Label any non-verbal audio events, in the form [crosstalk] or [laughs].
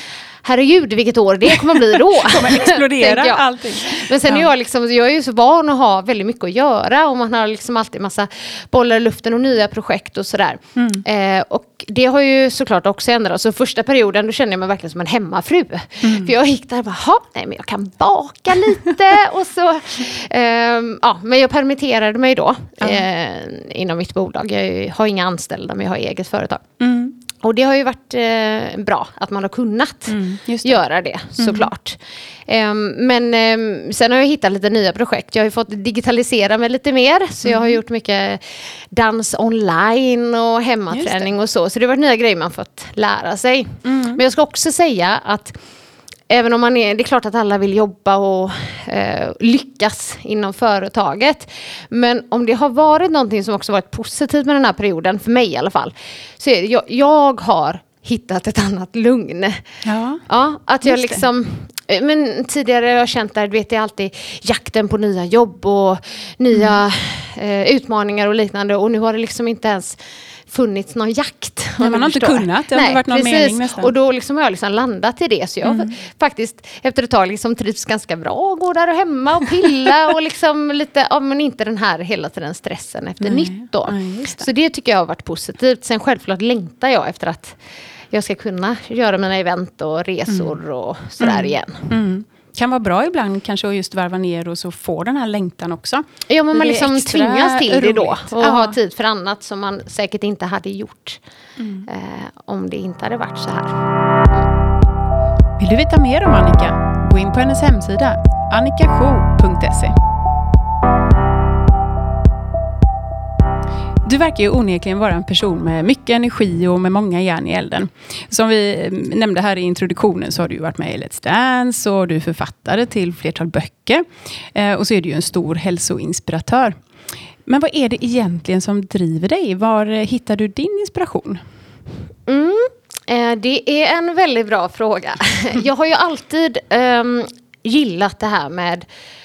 herregud vilket år det kommer bli då. Det [laughs] kommer explodera [laughs] allting. Men sen ja. är jag, liksom, jag är ju så van att ha väldigt mycket att göra och man har liksom alltid massa bollar i luften och nya projekt och sådär. Mm. Eh, och det har ju såklart också ändrats. Så första perioden då kände jag mig verkligen som en hemmafru. Mm. För jag gick där och bara, nej men jag kan baka lite [laughs] och så. Eh, ja, men jag permitterade mig då eh, inom mitt bolag. Jag har inga anställda men jag har eget företag. Mm. Och det har ju varit eh, bra att man har kunnat mm, det. göra det såklart. Mm. Um, men um, sen har jag hittat lite nya projekt. Jag har ju fått digitalisera mig lite mer. Så mm. jag har mm. gjort mycket dans online och hemmaträning och så. Så det har varit nya grejer man fått lära sig. Mm. Men jag ska också säga att även om man är, det är klart att alla vill jobba och eh, lyckas inom företaget. Men om det har varit någonting som också varit positivt med den här perioden, för mig i alla fall, så är det, jag, jag har hittat ett annat lugn. Ja, ja att jag liksom... Eh, men tidigare har jag känt där, vet jag alltid jakten på nya jobb och nya mm. eh, utmaningar och liknande. Och nu har det liksom inte ens funnits någon jakt. Nej, man har inte kunnat, det har Nej, varit någon precis. mening nästan. Och då liksom har jag liksom landat i det. Så jag mm. faktiskt efter ett tag liksom trivs ganska bra. Går där och hemma och pilla [laughs] och liksom lite, ja men inte den här hela tiden stressen efter Nej. nytt då. Nej, det. Så det tycker jag har varit positivt. Sen självklart längtar jag efter att jag ska kunna göra mina event och resor mm. och sådär mm. igen. Kan vara bra ibland kanske att just varva ner och så få den här längtan också. Ja, men man liksom tvingas till det då och ja. ha tid för annat som man säkert inte hade gjort mm. eh, om det inte hade varit så här. Vill du veta mer om Annika? Gå in på hennes hemsida annikashow.se du verkar ju onekligen vara en person med mycket energi och med många järn i elden. Som vi eh, nämnde här i introduktionen så har du varit med i Let's Dance och du är författare till flertal böcker. Eh, och så är du ju en stor hälsoinspiratör. Men vad är det egentligen som driver dig? Var eh, hittar du din inspiration? Mm, det är en väldigt bra fråga. [laughs] Jag har ju alltid um, gillat det här med